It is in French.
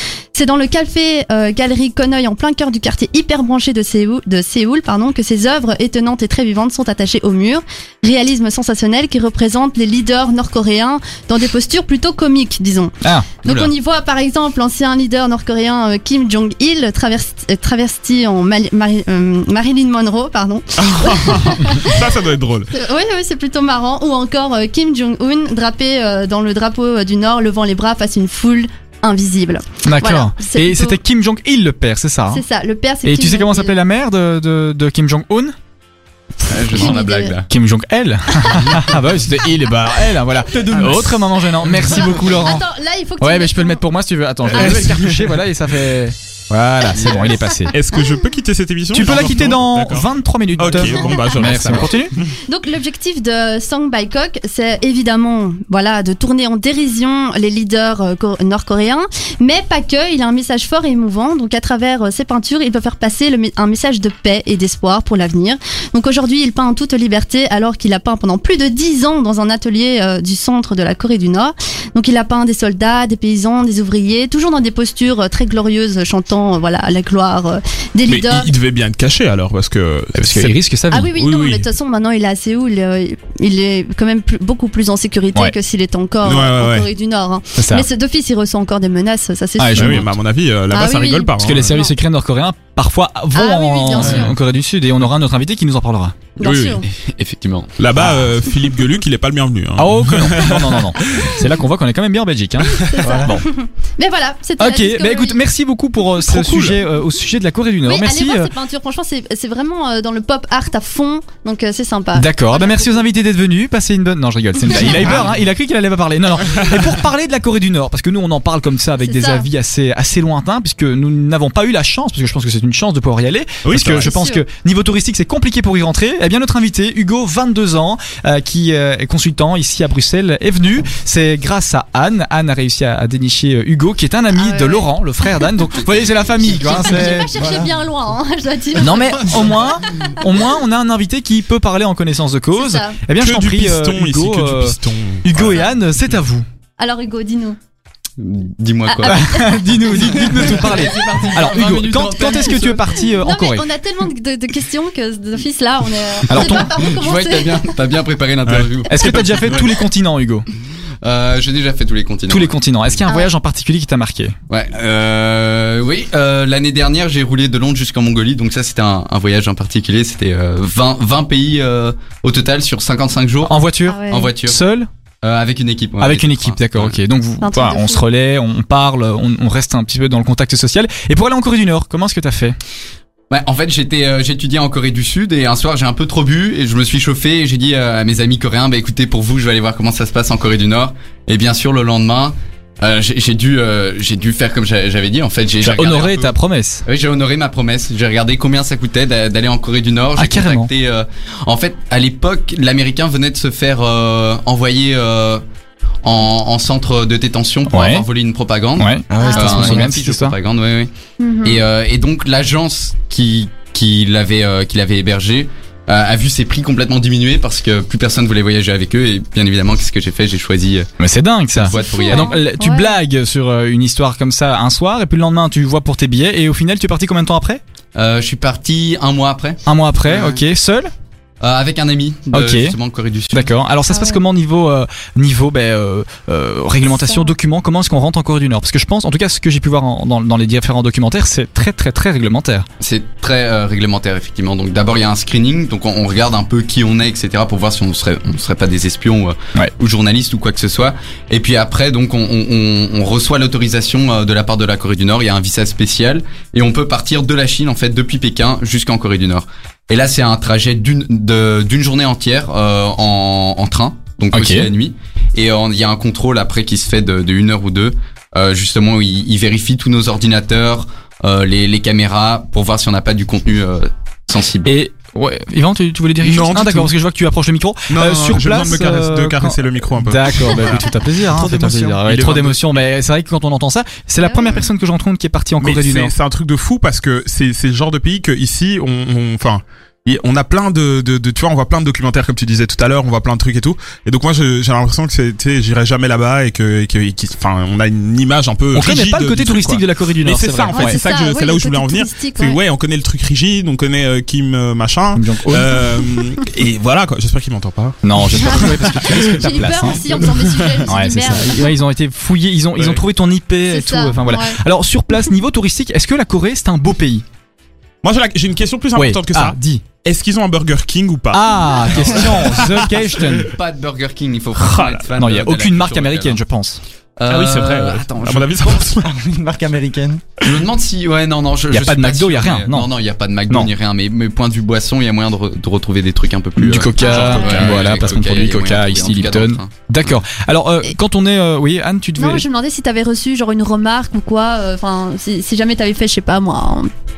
C'est dans le café euh, galerie Konoye en plein cœur du quartier hyper branché de Séoul, de Séoul pardon, que ses œuvres étonnantes et très vivantes sont attachées au mur. Réalisme sensationnel qui représente les leaders nord-coréens dans des postures plutôt comiques, disons. Ah, Donc oula. on y voit par exemple l'ancien leader nord-coréen euh, Kim Jong-il travesti, euh, travesti en Mali- Mari- euh, Marilyn Monroe, pardon. Ça, ça doit être drôle. Euh, Oui, oui, c'est plutôt marrant. Ou encore euh, Kim Jong-un drapé euh, dans le drapeau euh, du Nord, levant les bras face à une foule invisible. D'accord. voilà, c'est Et plutôt- c'était Kim Jong-il le père, c'est ça hein C'est ça, le père c'est Et Kim tu sais comment Jong-il. s'appelait la mère de, de, de Kim Jong-un je sens la blague là. Kim Jong-el. ah bah oui, c'était il, bah elle, hein, voilà. Autre moment gênant. Merci beaucoup, Laurent. Attends, là il faut que tu Oh. Ah, Ouais, me mais je peux le mettre pour moi si tu veux. Attends, je vais le cartoucher, voilà, et ça fait. Voilà, c'est bon, il est passé. Est-ce que je peux quitter cette émission Tu peux la quitter dans D'accord. 23 minutes. Ok, bon bah je reste. Merci. On alors. continue Donc l'objectif de Song by Cock, c'est évidemment voilà de tourner en dérision les leaders euh, cor- nord-coréens, mais pas que. Il a un message fort et émouvant. Donc à travers euh, ses peintures, il veut faire passer le mé- un message de paix et d'espoir pour l'avenir. Donc aujourd'hui, il peint en toute liberté, alors qu'il a peint pendant plus de 10 ans dans un atelier euh, du centre de la Corée du Nord. Donc il a peint des soldats, des paysans, des ouvriers, toujours dans des postures euh, très glorieuses, euh, chantant euh, voilà la gloire euh, des Mais leaders. il, il devait bien te cacher alors parce que Parce qu'il c'est- risque sa vie. Ah oui, oui, Oui, non, oui. mais de toute façon, maintenant, il est à Séoul. euh, Il est quand même plus- beaucoup plus en sécurité Ouais. que s'il est encore Ouais, euh, en ouais, ouais. Corée du Nord. hein. C'est ça. Mais c'est d'office, il ressent encore des menaces, ça c'est Ah, Bah sûr. oui, mais à mon avis euh, là-bas Ah ça oui, rigole oui. pas. Parce que hein. les services secrets nord-coréens parfois vont Ah oui, oui, en, euh, bien sûr. en Corée du Sud et on aura notre invité qui nous en parlera. hein, Bien Oui, sûr. Effectivement. Là-bas euh, Philippe Geluc il est pas le bienvenu. hein. Ah oh que non, non, non, non, non. C'est là qu'on voit qu'on est quand même bien en Belgique. Hein. Bon. Mais voilà, c'était la Ok, bah discovery. écoute, merci beaucoup pour euh, ce Trop cool. sujet, euh, au sujet de la Corée du Oui, Nord. allez merci. voir euh, ces peintures, franchement, c'est c'est vraiment euh, dans le pop art à fond, donc euh, c'est sympa. D'accord. Ah Bah merci aux invités d'être venus. Passez une bonne. Non, je rigole. C'est une blague. Il a eu peur. hein. Il a cru qu'il allait pas parler. Non, non. Et pour parler de la Corée du Nord, parce que nous, on en parle comme ça avec C'est des ça. avis assez assez lointains, puisque nous n'avons pas eu la chance, parce que je pense que c'est une chance de pouvoir y aller. Oui, parce c'est que vrai. je pense Sûr. que niveau touristique, c'est compliqué pour y rentrer. Eh bien, notre invité Hugo, 22 ans, euh, qui euh, est consultant ici à Bruxelles, est venu. C'est grâce à Anne. Anne a réussi à, à dénicher euh, Hugo, qui est un ami Ah ouais, de ouais. Laurent, le frère d'Anne. Donc, vous voyez, c'est la famille. quoi, hein, J'ai c'est- pas cherché voilà. bien loin, hein, je dois dire. Non mais au moins, au moins on a un invité qui peut parler en connaissance de C'est cause. ça. Eh bien je que t'en du prie, euh, piston ici, Hugo, que euh, du piston. Hugo et Anne, c'est à vous. Alors Hugo, dis-nous. Dis-moi Ah, quoi. dis-nous, dis- dites-nous tout parler. Alors 20 Hugo, minutes quand, d'antenne, quand est-ce que tu es parti euh, en non mais Corée on a tellement de, de- de questions que d'office là, on est. euh, Alors, on sait ton- pas par où Je vois que t'as commencer. bien, t'as bien préparé l'interview. Est-ce que t'as déjà fait tous les continents, Hugo Euh, J'ai déjà fait tous les continents. Tous les continents. Est-ce qu'il y a un Ah. voyage en particulier qui t'a marqué Ouais. Euh, oui. Euh, L'année dernière, j'ai roulé de Londres jusqu'en Mongolie, donc ça c'était un, un voyage en particulier. C'était euh, 20, 20 pays euh, au total sur 55 jours En voiture Ah ouais. en voiture, Seul Euh, avec une équipe. ouais, Avec une équipe, d'accord, ok. Donc vous, C'est un truc voilà, de on fou. se relaie, on parle, on, on reste un petit peu dans le contact social. Et pour aller en Corée du Nord, comment est-ce que t'as fait Ouais, en fait, j'étais, euh, j'étudiais en Corée du Sud et un soir, j'ai un peu trop bu et je me suis chauffé et j'ai dit euh, à mes amis coréens, bah écoutez, pour vous, je vais aller voir comment ça se passe en Corée du Nord. Et bien sûr, le lendemain, euh, j'ai, j'ai dû, euh, j'ai dû faire comme j'a- j'avais dit. En fait, j'ai, j'ai T'as regardé honoré un peu- ta promesse. Ah Oui, j'ai honoré ma promesse. J'ai regardé combien ça coûtait d'a- d'aller en Corée du Nord. Ah, J'ai carrément. contacté. euh, en fait, à l'époque, l'américain venait de se faire euh, envoyer euh, en, en centre de détention pour Ouais. avoir volé une propagande. Ah Ouais. ouais, Euh, c'était un- son une slogan, affiche c'est de ça propagande, oui, oui. Mhm. Et, euh, et donc l'agence qui qui l'avait euh, qui l'avait hébergé euh, a vu ses prix complètement diminuer parce que plus personne voulait voyager avec eux et bien évidemment qu'est-ce que j'ai fait j'ai choisi euh, Mais c'est dingue ça. cette boîte pour y Ah aller. donc, l- tu Ouais. blagues sur euh, une histoire comme ça un soir, et puis le lendemain, tu vois pour tes billets, et au final, tu es parti combien de temps après Euh, je suis parti un mois après Un mois après, Ouais. ok, seul euh, avec un ami de, Ok. Bah, justement de Corée du Sud. D'accord. Alors, ça se Ah passe ouais. comment niveau, euh, niveau ben, euh, euh, réglementation, documents Comment est-ce qu'on rentre en Corée du Nord Parce que je pense, en tout cas, ce que j'ai pu voir en- dans, dans les différents documentaires, c'est très, très, très réglementaire. C'est très euh, réglementaire effectivement. Donc d'abord il y a un screening, donc on, on regarde un peu qui on est, etc. pour voir si on serait on serait pas des espions euh, Ouais. ou journalistes ou quoi que ce soit. Et puis après donc on, on- on- on reçoit l'autorisation euh, de la part de la Corée du Nord. Il y a un visa spécial et on peut partir de la Chine en fait depuis Pékin jusqu'en Corée du Nord. Et là c'est un trajet d'une de- d'une journée entière euh, en, en train, donc Ok. aussi la nuit. Et euh, il y a un contrôle après qui se fait de, de une heure ou deux. Euh, justement, il, il vérifie tous nos ordinateurs, euh, les, les caméras, pour voir si on n'a pas du contenu euh, sensible. Et. Ouais, Yvan, tu, tu voulais dire quelque Non, chose du Ah, tout. d'accord, parce que je vois que tu approches le micro. Non, Euh, non, non, sur je place, demande de caresser, de euh, caresser quand- le micro un peu. D'accord, bah, écoute, tout à plaisir. hein, Trop fais-toi d'émotions. plaisir. Ouais, Il est trop 22. d'émotions, mais c'est vrai que quand on entend ça, c'est la Ah ouais. première personne que je rencontre qui est partie en Mais Corée du c'est- Nord. C'est un truc de fou parce que c'est c'est le genre de pays que ici on- on enfin y- on a plein de, de, de- tu vois on voit plein de documentaires comme tu disais tout à l'heure on voit plein de trucs et tout et donc moi je- j'ai l'impression que c'est tu sais, j'irai jamais là-bas et que et que et qu'il- enfin on a une image un peu On rigide connaît pas le du côté truc, touristique quoi. de la Corée du Mais Nord. c'est ça, en fait, ouais. c'est ça que je- ouais, c'est là le où je voulais côté en venir. touristique, C'est, ouais. ouais on connaît le truc rigide on connaît euh, Kim euh, machin Donc, on- euh, et voilà quoi j'espère qu'il m'entend pas Non, j'espère pas trouver parce que tu risques ta J'ai eu place. peur hein. aussi en faisant des sujets, je me suis Ouais, dit, c'est merde. ça. Ouais, ils ont été fouillés, ils ont, ils ont Ouais. trouvé ton IP C'est et tout. ça, Enfin voilà. ouais. Alors sur place, niveau touristique, est-ce que la Corée c'est un beau pays moi j'ai la- j'ai une question plus Ouais. importante que Ah, ça dis. est-ce qu'ils ont un Burger King ou pas Ah, question. The question. Pas de Burger King, il faut Ah vraiment là être là. fan Non, de- il y a de la aucune marque culture américaine, locale, je bah, pense. hein. Ah oui, c'est vrai, ouais. Attends, À je, mon avis, ça pense. Une marque américaine. je me demande si. Ouais, non, non. Je, Y a je pas suis de McDo, sûr, y a rien, mais- non. non, il y a pas de McDo Non. ni rien. Mais, mais point du boisson, il y a moyen de, re- de retrouver des trucs un peu plus. Du euh, Coca, genre, ouais, voilà, ouais, parce qu'on Coca, produit il y a moyen Coca, de Ice trouver, en Tea, tout cas, dans Lipton. le train. D'accord. Alors, euh, quand on est, euh, oui, Anne, tu devais. Non, je me demandais si t'avais reçu genre une remarque ou quoi. euh, Enfin, si, si jamais t'avais fait, je sais pas moi. un-